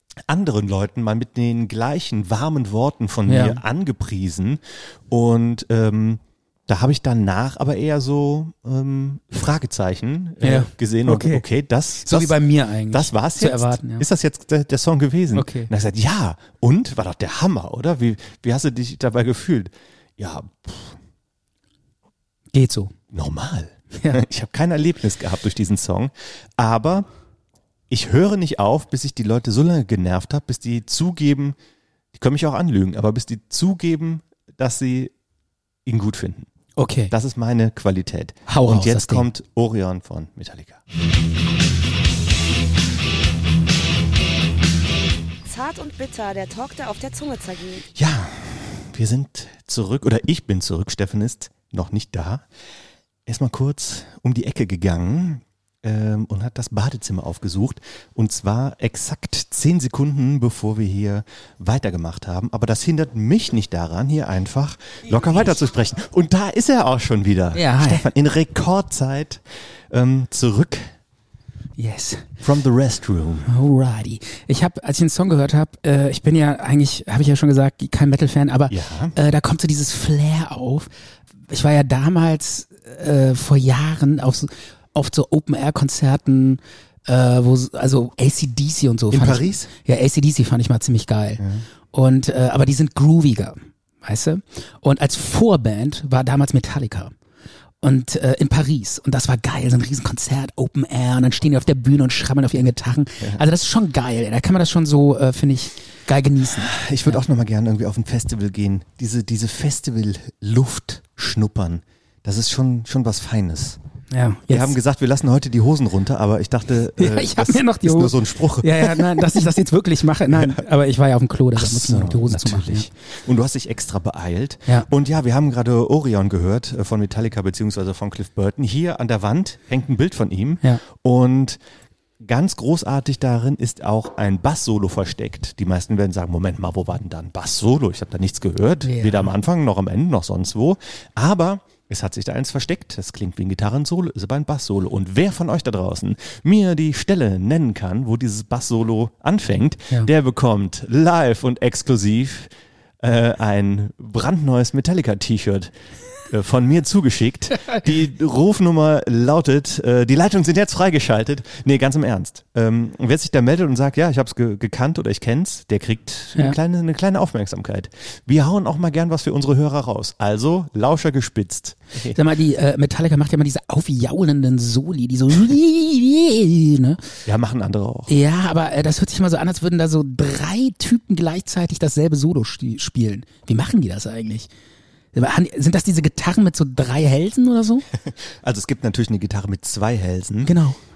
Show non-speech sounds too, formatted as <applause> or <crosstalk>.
anderen Leuten mal mit den gleichen warmen Worten von Ja. mir angepriesen. Und ähm, da habe ich danach aber eher so ähm, Fragezeichen äh, Ja. gesehen. Okay. Und okay, das, So das wie bei mir eigentlich. das war's zu jetzt. erwarten, ja. Ist das jetzt der, der Song gewesen? Okay. Und er hat gesagt, ja. Und war doch der Hammer, oder? Wie, wie hast du dich dabei gefühlt? Ja, pff, Geht so. normal. Ja. <laughs> Ich habe kein Erlebnis gehabt durch diesen Song, aber ich höre nicht auf, bis ich die Leute so lange genervt habe, bis die zugeben, die können mich auch anlügen, aber bis die zugeben, dass sie ihn gut finden. Okay. Das ist meine Qualität. Hau Und raus, das jetzt Ding. kommt Orion von Metallica. Zart und bitter, der Talk, der auf der Zunge zergeht. Ja, wir sind zurück oder ich bin zurück, Steffen ist noch nicht da, erstmal kurz um die Ecke gegangen ähm, und hat das Badezimmer aufgesucht. Und zwar exakt zehn Sekunden, bevor wir hier weitergemacht haben. Aber das hindert mich nicht daran, hier einfach locker weiterzusprechen. Und da ist er auch schon wieder. Ja, hi. Stefan, in Rekordzeit ähm, zurück Yes. from the restroom. Alrighty. Ich habe, als ich den Song gehört habe, äh, ich bin ja eigentlich, habe ich ja schon gesagt, kein Metal-Fan, aber Ja. äh, da kommt so dieses Flair auf. Ich war ja damals äh, vor Jahren auf so, auf so Open-Air-Konzerten, äh, wo so- also ACDC und so. In fand Paris? Ich, ja, ACDC fand ich mal ziemlich geil. Und äh, aber die sind grooviger, weißt du? Und als Vorband war damals Metallica und äh, in Paris und das war geil, so ein Riesenkonzert, Open Air und dann stehen die auf der Bühne und schrammeln auf ihren Gitarren. Also das ist schon geil, da kann man das schon so, äh, finde ich, geil genießen. Ich würde auch nochmal gerne irgendwie auf ein Festival gehen. Diese, diese Festival-Luft schnuppern, das ist schon, schon was Feines. Ja, Wir jetzt- haben gesagt, wir lassen heute die Hosen runter, aber ich dachte, äh, <laughs> Ja, ich hab das mir noch die ist nur Hosen- so ein Spruch. ja, ja, nein, dass ich das jetzt wirklich mache, nein, aber ich war ja auf dem Klo, da muss ich mir noch die Hose zu machen. natürlich. Und du hast dich extra beeilt. Ja. Und ja, wir haben gerade Orion gehört äh, von Metallica beziehungsweise von Cliff Burton. Hier an der Wand hängt ein Bild von ihm. Ja. Und ganz großartig darin ist auch ein Bass-Solo versteckt. Die meisten werden sagen, Moment mal, wo war denn da ein Bass-Solo? Ich habe da nichts gehört. Ja. Weder am Anfang noch am Ende noch sonst wo. Aber... Es hat sich da eins versteckt. Das klingt wie ein Gitarrensolo, ist aber ein Basssolo. Und wer von euch da draußen mir die Stelle nennen kann, wo dieses Basssolo anfängt, Ja. der bekommt live und exklusiv äh, ein brandneues Metallica-T-Shirt äh, von mir zugeschickt. <laughs> Die Rufnummer lautet, äh, die Leitungen sind jetzt freigeschaltet. Nee, ganz im Ernst. Ähm, wer sich da meldet und sagt, ja, ich habe es ge gekannt oder ich kenn's, der kriegt Ja. eine, kleine, eine kleine Aufmerksamkeit. Wir hauen auch mal gern was für unsere Hörer raus. Also, Lauscher gespitzt. Sag mal, die äh, Metallica macht ja immer diese aufjaulenden Soli, die so, <laughs> ne? Ja, machen andere auch. Ja, aber äh, das hört sich mal so an, als würden da so drei Typen gleichzeitig dasselbe Solo sti- spielen. Wie machen die das eigentlich? Haben- Sind das diese Gitarren mit so drei Hälsen oder so? Also es gibt natürlich eine Gitarre mit zwei Hälsen. Genau.